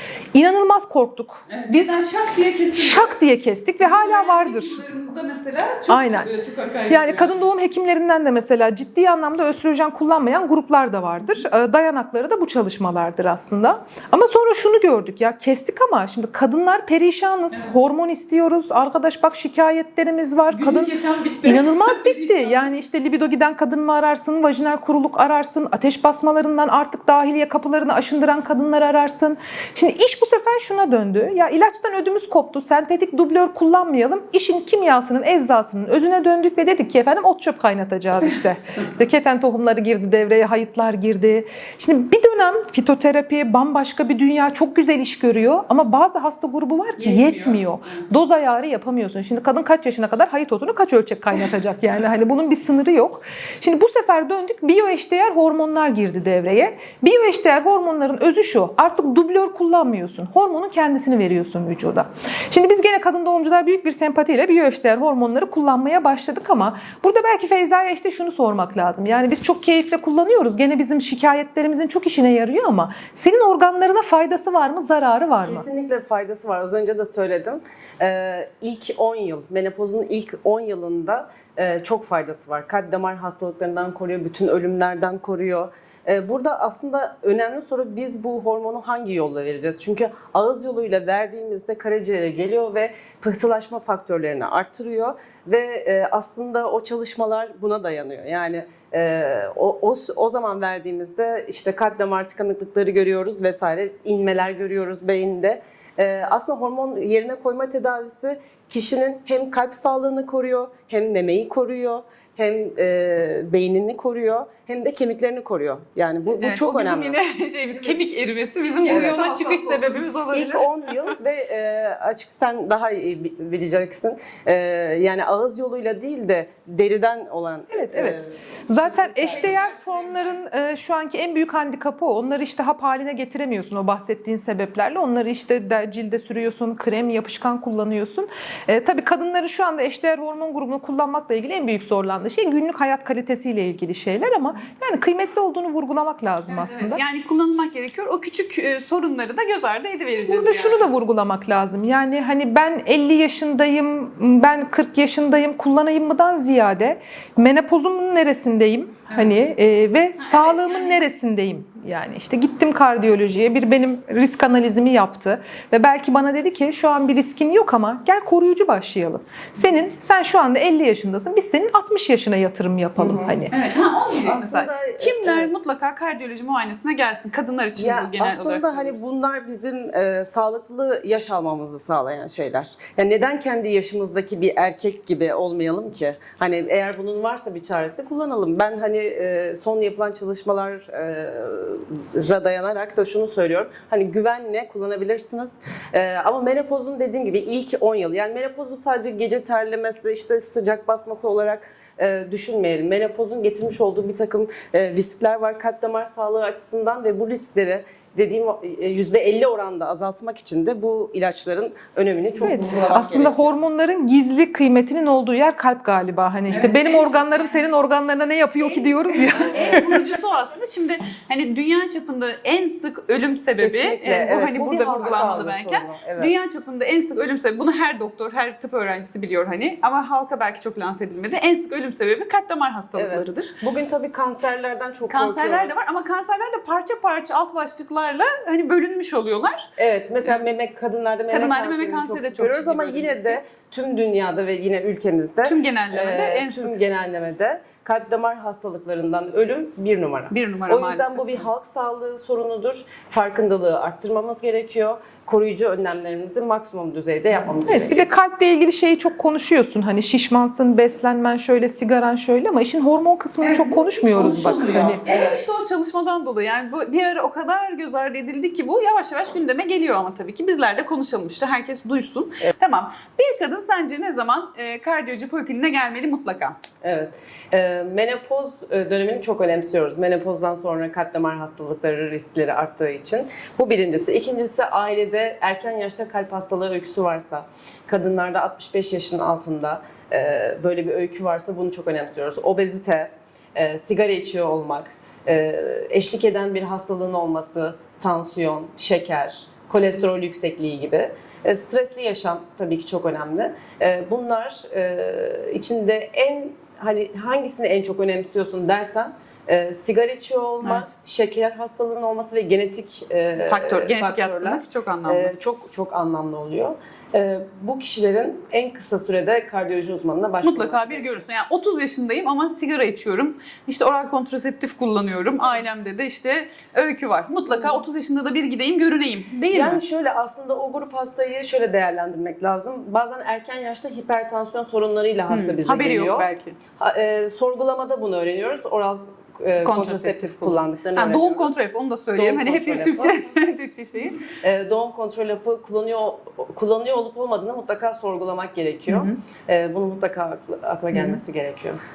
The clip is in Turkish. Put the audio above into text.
İnanılmaz korktuk. Biz şak diye kesildi. şak diye kestik ve hala vardır. Mesela çok Aynen. Yani kadın doğum hekimlerinden de mesela ciddi anlamda östrojen kullanmayan gruplar da vardır. Ee, Dayanakları da bu çalışmalardır aslında. Ama sonra şunu gördük ya kestik ama şimdi kadınlar perişanız. Hormon istiyoruz. Arkadaş bak şikayetlerimiz var. Günlük Kadın yaşam bitti. İnanılmaz bitti. Yani işte libido giden kadın mı ararsın, vajinal kuruluk ararsın, ateş basmalarından artık dahiliye kapılarını aşındıran kadınlar ararsın. Şimdi iş bu sefer şuna döndü. Ya ilaçtan ödümüz koptu, sentetik dublör kullanmayalım. İşin kimyasının, eczasının özüne döndük ve dedik ki efendim ot çöp kaynatacağız işte. işte keten tohumları girdi devreye, hayıtlar girdi. Şimdi bir dönem fitoterapi bambaşka bir dünya çok güzel iş görüyor ama bazı hasta grubu var ki Yetmiyor. yetmiyor. Doz ayarı yapamıyorsun. Şimdi kadın kaç yaşına kadar hayıt otunu kaç ölçek kaynatacak yani hani bunun bir sınırı yok. Şimdi bu sefer döndük biyoeşdeğer hormonlar girdi devreye. Biyoeşdeğer hormonların özü şu. Artık dublör kullanmıyorsun. Hormonun kendisini veriyorsun vücuda. Şimdi biz gene kadın doğumcular büyük bir sempatiyle biyoeşdeğer hormonları kullanmaya başladık ama burada belki Feyza'ya işte şunu sormak lazım. Yani biz çok keyifle kullanıyoruz. Gene bizim şikayetlerimizin çok işine yarıyor ama senin organlarına faydası var mı, zararı var mı? Kesinlikle faydası var. Az önce de söyledim. Ee, ilk 10 yıl, menopozun ilk 10 yılında e, çok faydası var. Kalp damar hastalıklarından koruyor, bütün ölümlerden koruyor. e, burada aslında önemli soru biz bu hormonu hangi yolla vereceğiz? Çünkü ağız yoluyla verdiğimizde karaciğere geliyor ve pıhtılaşma faktörlerini arttırıyor ve e, aslında o çalışmalar buna dayanıyor. Yani e, o, o, o zaman verdiğimizde işte kalp damar tıkanıklıkları görüyoruz vesaire inmeler görüyoruz beyinde. E, aslında hormon yerine koyma tedavisi kişinin hem kalp sağlığını koruyor hem memeyi koruyor hem e, beynini koruyor hem de kemiklerini koruyor. Yani bu, bu Evet, çok o bizim önemli. yine şeyimiz kemik erimesi bizim bu Evet. yola çıkış sebebimiz olabilir. İlk 10 yıl ve e, açık sen daha iyi bi- bileceksin. E, yani ağız yoluyla değil de deriden olan. Evet, evet. e, Zaten eşdeğer formların e, şu anki en büyük handikapı o. Onları işte hap haline getiremiyorsun o bahsettiğin sebeplerle. Onları işte de- cilde sürüyorsun, krem, yapışkan kullanıyorsun. E, tabii kadınların şu anda eşdeğer hormon grubunu kullanmakla ilgili en büyük zorlandığı şey günlük hayat kalitesiyle ilgili şeyler ama yani kıymetli olduğunu vurgulamak lazım aslında. Evet, yani kullanılmak gerekiyor. O küçük e, sorunları da göz ardı edivereceğiz. Burada yani. şunu da vurgulamak lazım. Yani hani ben 50 yaşındayım, ben 40 yaşındayım kullanayım mıdan ziyade menopozumun neresindeyim? Hani e, ve sağlığımın yani- neresindeyim? Yani işte gittim kardiyolojiye, bir benim risk analizimi yaptı ve belki bana dedi ki şu an bir riskin yok ama gel koruyucu başlayalım. Senin sen şu anda 50 yaşındasın. Biz senin 60 yaşına yatırım yapalım hani. Evet, ha, onu diyeceğim mesela. Aslında, Kimler evet. mutlaka kardiyoloji muayenesine gelsin? Kadınlar için Ya bu genel aslında olarak. hani bunlar bizim e, sağlıklı yaş almamızı sağlayan şeyler. Yani neden kendi yaşımızdaki bir erkek gibi olmayalım ki? Hani eğer bunun varsa bir çaresi kullanalım. Ben hani e, son yapılan çalışmalara dayanarak da şunu söylüyorum. Hani güvenle kullanabilirsiniz. E, ama menopozun dediğim gibi ilk 10 yıl. Yani menopozu sadece gece terlemesi, işte sıcak basması olarak e, düşünmeyelim. Menopozun getirmiş olduğu bir takım e, riskler var kalp damar sağlığı açısından ve bu riskleri dediğim e, %50 oranda azaltmak için de bu ilaçların önemini çok Evet. Aslında gerekiyor. hormonların gizli kıymetinin olduğu yer kalp galiba. Hani işte Evet. benim organlarım senin organlarına ne yapıyor ki diyoruz ya. en vurucusu o aslında. Şimdi hani dünya çapında en sık ölüm sebebi Kesinlikle, e, bu evet. hani Bu burada vurgulanmalı belki. evet. Dünya çapında en sık ölüm sebebi bunu her doktor, her tıp öğrencisi biliyor hani ama halka belki çok lanse edilmedi. En sık ölüm sebebi kalp damar hastalıklarıdır. Bugün tabii kanserlerden çok Kanserler korkuyoruz. de var ama kanserler de parça parça alt başlıklarla hani bölünmüş oluyorlar. Evet mesela meme kadınlarda meme Kadınlarda meme kanserini kanseri de çok görüyoruz ciddi ama yine de tüm dünyada ve yine ülkemizde Tüm genellemede e, en tüm sık genellemede kalp damar hastalıklarından ölüm bir numara. bir numara O yüzden maalesef. bu bir halk sağlığı sorunudur. Farkındalığı arttırmamız gerekiyor. Koruyucu önlemlerimizi maksimum düzeyde yapmamız Evet, bir gerekiyor. de kalple ilgili şeyi çok konuşuyorsun. Hani şişmansın, beslenmen şöyle, sigaran şöyle ama işin hormon kısmını çok konuşmuyoruz bak. Hani Evet işte o çalışmadan dolayı yani bu bir ara o kadar göz ardı edildi ki bu yavaş yavaş gündeme geliyor ama tabii ki bizler de konuşalım işte herkes duysun. Tamam. Bir kadın sence ne zaman e, kardiyoloji profiline gelmeli mutlaka? Evet. Ee, menopoz e, dönemini çok önemsiyoruz. Menopozdan sonra kalp damar hastalıkları riskleri arttığı için. Bu birincisi. İkincisi ailede erken yaşta kalp hastalığı öyküsü varsa, kadınlarda 65 yaşın altında e, böyle bir öykü varsa bunu çok önemsiyoruz. Obezite, e, sigara içiyor olmak, eşlik eden bir hastalığın olması, tansiyon, şeker, kolesterol yüksekliği gibi. Stresli yaşam tabii ki çok önemli. Bunlar içinde en hani hangisini en çok önemsiyorsun dersen e, sigara içiyor olmak, şeker hastalığının olması ve genetik e, Faktör, genetik faktörler, çok anlamlı. e, çok çok anlamlı oluyor. E, bu kişilerin en kısa sürede kardiyoloji uzmanına başvurması. Mutlaka bir görürsün. Yani 30 yaşındayım ama sigara içiyorum. İşte oral kontraseptif kullanıyorum. Ailemde de işte öykü var. Mutlaka 30 yaşında da bir gideyim görüneyim. Değil yani mi? şöyle aslında o grup hastayı şöyle değerlendirmek lazım. Bazen erken yaşta hipertansiyon sorunlarıyla hasta Hmm, bize Haberi geliyor. yok belki. Ha, e, sorgulamada bunu öğreniyoruz. Oral e, kontraseptif kullandıklarını Ha, doğum kontrol yap onu da söyleyeyim. Doğum hani hep Türkçe, Türkçe şeyi. E, doğum kontrol hapı kullanıyor kullanıyor olup olmadığını mutlaka sorgulamak gerekiyor. E, bunu mutlaka akla, akla gelmesi gerekiyor.